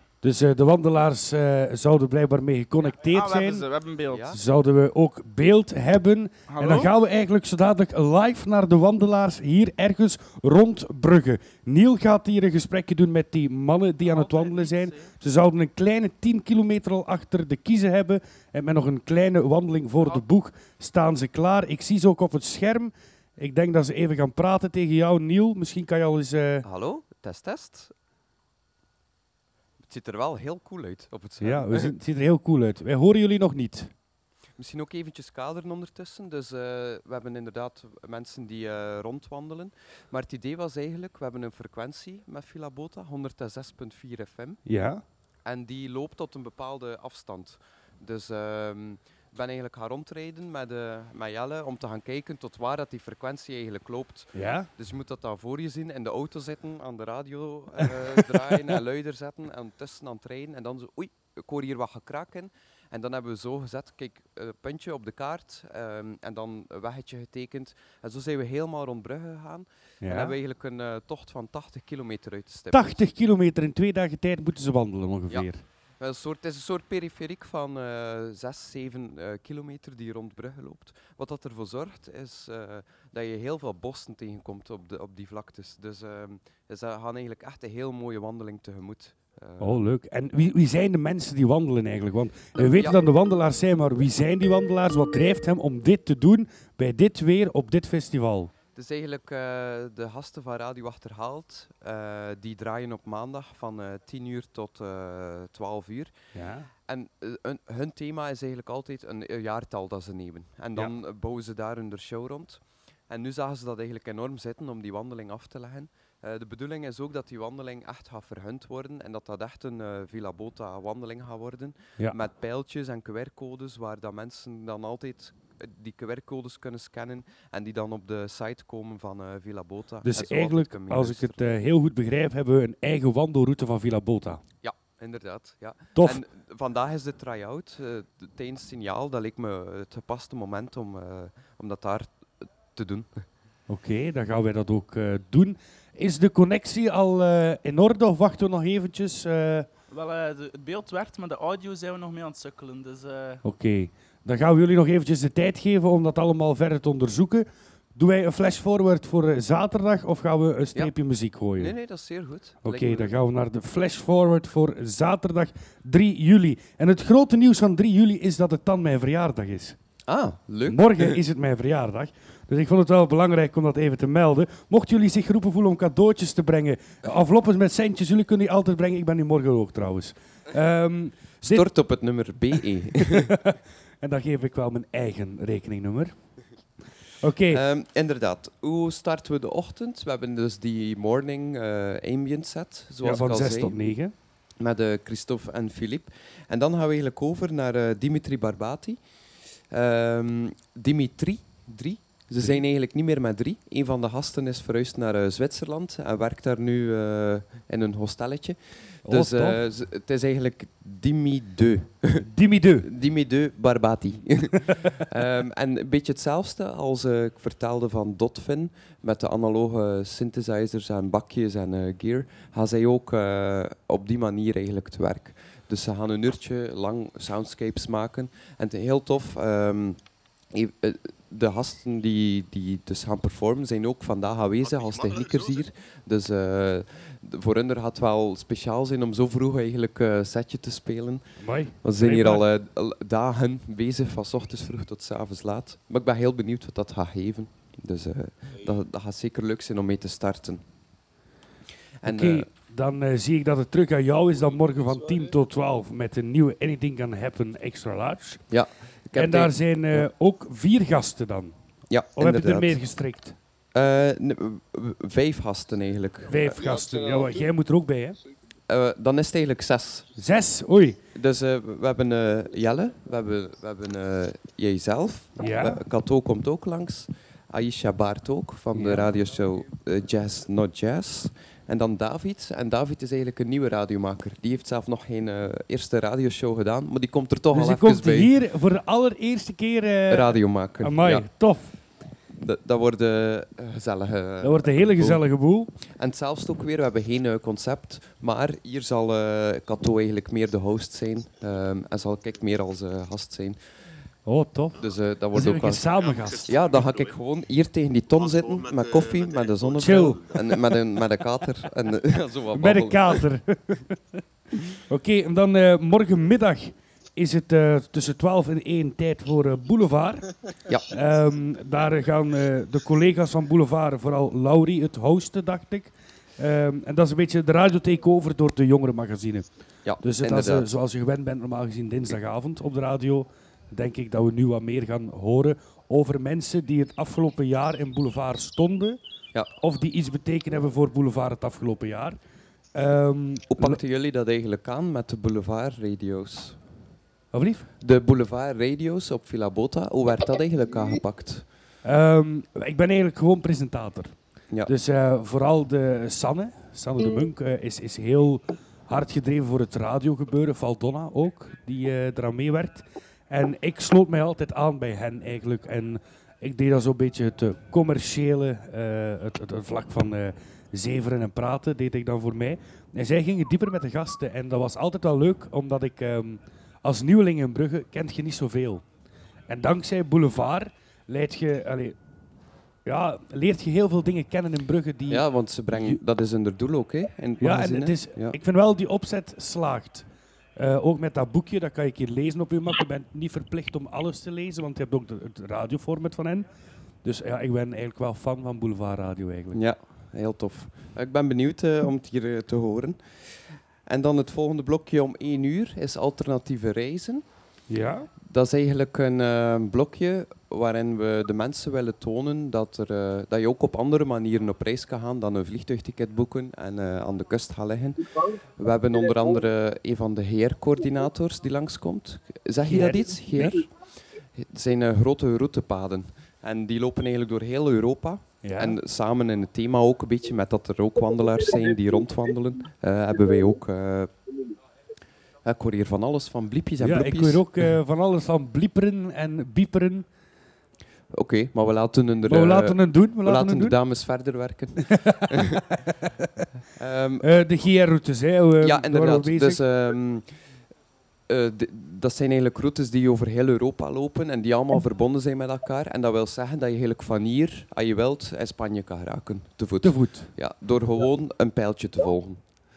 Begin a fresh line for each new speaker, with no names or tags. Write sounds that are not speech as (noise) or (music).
Dus eh, de wandelaars eh, zouden blijkbaar mee geconnecteerd
Ah, we hebben
zijn.
ze, we hebben beeld.
Ja.
Zouden we ook beeld hebben.
Hallo?
En dan gaan we eigenlijk zo dadelijk live naar de wandelaars hier ergens rond Brugge. Niel gaat hier een gesprekje doen met die mannen die aan het
Altijd
wandelen zijn. Ze zouden een kleine 10 kilometer al achter de kiezen hebben. En met nog een kleine wandeling voor de boeg staan ze klaar. Ik zie ze ook op het scherm. Ik denk dat ze even gaan praten tegen jou, Niel. Misschien kan je al eens... eh,
Hallo, test, test. Het ziet er wel heel cool uit op het scherm.
ja, we zien- het ziet er heel cool uit. Wij horen jullie nog niet.
Misschien ook eventjes kaderen ondertussen. Dus eh, we hebben inderdaad mensen die eh, rondwandelen. Maar het idee was eigenlijk, we hebben een frequentie met Villa Bota, 106.4 FM.
Ja.
En die loopt tot een bepaalde afstand. Dus ehm, ik ben eigenlijk gaan rondrijden met, eh met Jelle om te gaan kijken tot waar dat die frequentie eigenlijk loopt.
Ja?
Dus je moet dat dan voor je zien, in de auto zitten, aan de radio eh, (laughs) draaien en luider zetten en tussen aan het rijden. En dan zo, oei, ik hoor hier wat gekraken. En dan hebben we zo gezet, kijk, een puntje op de kaart ehm, en dan een weggetje getekend. En zo zijn we helemaal rond Brugge gegaan. En hebben we eigenlijk een eh, tocht van 80 kilometer uitgestippeld.
80 kilometer in twee dagen tijd moeten ze wandelen ongeveer.
Een soort, het is een soort periferiek van eh 6, 7 eh, kilometer die rond Brugge loopt. Wat dat ervoor zorgt, is eh, dat je heel veel bossen tegenkomt op, de, op die vlaktes. Dus, ehm dus gaan eigenlijk echt een heel mooie wandeling tegemoet. Eh,
Oh, leuk. En wie, wie zijn de mensen die wandelen eigenlijk? Want we weten
Ja.
dat de wandelaars zijn, maar wie zijn die wandelaars? Wat drijft hem om dit te doen bij dit weer op dit festival?
Is eigenlijk eh, de gasten van Radio Achterhaald. eh, die draaien op maandag van eh 10 uur tot eh 12 uur.
Ja.
En eh, hun, hun thema is eigenlijk altijd een, jaartal dat ze nemen. En dan eh, bouwen ze daar hun show rond. En nu zagen ze dat eigenlijk enorm zitten om die wandeling af te leggen. Eh, de bedoeling is ook dat die wandeling echt gaat verhund worden en dat dat echt een eh, Villa Bota wandeling gaat worden.
Ja.
Met pijltjes en QR-codes waar dat mensen dan altijd eh, die QR-codes kunnen scannen en die dan op de site komen van eh, Villa Bota.
Dus eigenlijk, als ik het eh, heel goed begrijp, hebben we een eigen wandelroute van Villa Bota.
Ja, inderdaad. Ja.
Tof.
En vandaag is de try-out eh, tijdens signaal. Dat leek me het gepaste moment om, eh, om dat daar te doen.
Oké, dan gaan wij dat ook eh, doen. Is de connectie al eh, in orde of wachten we nog eventjes? eh?
Wel, eh, de- het beeld werkt, maar de audio zijn we nog mee aan het sukkelen. Dus, eh,
Oké, dan gaan we jullie nog eventjes de tijd geven om dat allemaal verder te onderzoeken. Doen wij een flash forward voor eh, zaterdag of gaan we een streepje muziek gooien?
Nee, nee, dat is zeer goed.
Oké, dan gaan we naar de flash forward voor zaterdag 3 juli. En het grote nieuws van 3 juli is dat het dan mijn verjaardag is.
Ah, leuk.
Morgen is het mijn verjaardag. Dus ik vond het wel belangrijk om dat even te melden. Mochten jullie zich geroepen voelen om cadeautjes te brengen, enveloppen met centjes, jullie kunnen die altijd brengen. Ik ben nu morgen ook trouwens. Ehm,
Stort op het nummer BE. (laughs)
en dan geef ik wel mijn eigen rekeningnummer. (laughs) Oké,
Ehm, inderdaad. Hoe starten we de ochtend? We hebben dus die morning eh, ambient set,
ja,
zoals
van
ik al
6
zei.
tot 9.
met eh, Christophe en Philippe. En dan gaan we eigenlijk over naar eh, Dimitri Barbati. Ehm, Dimitri, drie. Ze zijn eigenlijk niet meer met drie. Een van de gasten is verhuisd naar eh, Zwitserland en werkt daar nu eh, in een hostelletje.
Oh,
dus eh, het is eigenlijk Dimi 2. (laughs)
Dimi de.
Dimi 2 Barbati. (laughs) Ehm, en een beetje hetzelfde als ik vertelde van Dotfin, met de analoge synthesizers en bakjes en gear, gaan zij ook op die manier eigenlijk te werk. Dus ze gaan een uurtje lang soundscapes maken. En het is heel tof. ehm, de gasten die, die dus gaan performen zijn ook vandaag aanwezig als techniekers hier. Dus eh, de- voor hun gaat het wel speciaal zijn om zo vroeg eigenlijk eh, een setje te spelen.
Mooi.
We zijn hier al, eh, al dagen bezig, van 's ochtends vroeg tot 's avonds laat. Maar ik ben heel benieuwd wat dat gaat geven. Dus eh, dat, dat gaat zeker leuk zijn om mee te starten. En,
Oké,
eh,
dan eh, zie ik dat het terug aan jou is dan morgen van 10 tot 12 met een nieuwe Anything Can Happen Extra Large.
heb
En daar
de-
zijn eh,
ja.
ook vier gasten dan.
ja,
Of heb je er
inderdaad.
meer gestrikt?
Eh, vijf gasten eigenlijk.
Vijf gasten. Ja, jij moet er ook bij, hè?
Eh, dan is het eigenlijk zes.
Zes? Oei.
Dus eh, we hebben eh, Jelle, we hebben, we hebben eh, jijzelf.
Ja.
Kato komt ook langs. Aisha Baart ook, van
Ja.
de radioshow Jazz Not Jazz. En dan David. En David is eigenlijk een nieuwe radiomaker. Die heeft zelf nog geen eh, eerste radioshow gedaan, maar die komt er toch
Dus
al even
komt
bij.
hier voor de allereerste keer... eh
Radio maken.
Amai,
Ja.
tof.
Dat dat, wordt een gezellige...
Dat wordt een hele gezellige boel.
En hetzelfde ook weer, we hebben geen eh, concept, maar hier zal eh Cato eigenlijk meer de host zijn ehm, en zal ik meer als eh, gast zijn.
Oh, tof.
Dus eh, dat wordt
zijn
ook
we
wel...
samen gast.
Ja, dan ga ik gewoon hier tegen die ton zitten, met koffie, met een zonnebril en met een, met een kater. En eh, (laughs) zo wat
Met een kater. (laughs) Oké, en dan eh, morgenmiddag is het eh, tussen 12 en 1 tijd voor eh, Boulevard.
Ja.
Ehm, daar gaan eh, de collega's van Boulevard, vooral Laurie, het hosten, dacht ik. Ehm, en dat is een beetje de radio takeover door de jongere magazine.
Ja,
Dus het, als, eh, zoals je gewend bent, normaal gezien dinsdagavond op de radio, denk ik dat we nu wat meer gaan horen over mensen die het afgelopen jaar in Boulevard stonden.
Ja.
Of die iets betekend hebben voor Boulevard het afgelopen jaar. Ehm,
Hoe pakten jullie dat eigenlijk aan met de boulevard radio's?
Wat lief?
De boulevard radio's op Villa Bota, hoe werd dat eigenlijk aangepakt?
Ehm, ik ben eigenlijk gewoon presentator.
Ja.
Dus eh, vooral de Sanne, Sanne de Munk, eh, is, is heel hard gedreven voor het radiogebeuren. Valdonna ook, die eh eraan meewerkt. En ik sloot mij altijd aan bij hen eigenlijk. En ik deed dan zo'n beetje het eh, commerciële, eh, het, het, het vlak van eh, zeveren en praten, deed ik dan voor mij. En zij gingen dieper met de gasten. En dat was altijd wel leuk, omdat ik ehm, als nieuweling in Brugge kent je niet zoveel. En dankzij Boulevard leid je, allee, ja, leert je heel veel dingen kennen in Brugge die...
Ja, want ze brengen, dat is hun doel ook, hè? In het
Ja, en het is,
Ja.
ik vind wel die opzet slaagt. Eh, ook met dat boekje, dat kan je keer lezen op je mak. Je bent niet verplicht om alles te lezen, want je hebt ook de- het radioformat van hen. Dus ja, ik ben eigenlijk wel fan van Boulevard Radio eigenlijk.
Ja, heel tof. Ik ben benieuwd eh, om het hier eh, te horen. En dan het volgende blokje om 1 uur is alternatieve reizen.
Ja?
Dat is eigenlijk een eh, blokje waarin we de mensen willen tonen dat, er, eh, dat je ook op andere manieren op reis kan gaan dan een vliegtuigticket boeken en eh, aan de kust gaan liggen. We hebben onder andere een van de GR-coördinators die langskomt. Zeg je dat iets? GR? Het zijn grote routepaden. En die lopen eigenlijk door heel Europa.
Ja.
En samen in het thema ook een beetje met dat er ook wandelaars zijn die rondwandelen, hebben wij ook... eh, ik hoor hier van alles, van bliepjes en
ja, ik hoor ook eh, van alles van blieperen en bieperen.
Oké, maar we laten hun er,
Maar we
eh,
laten het doen. We
we
laten
de
doen.
dames verder werken. (laughs) Ehm,
Eh, de GR-routes, hè. eh,
ja, inderdaad. Dus, ehm, eh, dat zijn eigenlijk routes die over heel Europa lopen en die allemaal verbonden zijn met elkaar. En dat wil zeggen dat je eigenlijk van hier, als je wilt, in Spanje kan geraken. Te voet.
Te voet.
Ja, door gewoon een pijltje te volgen.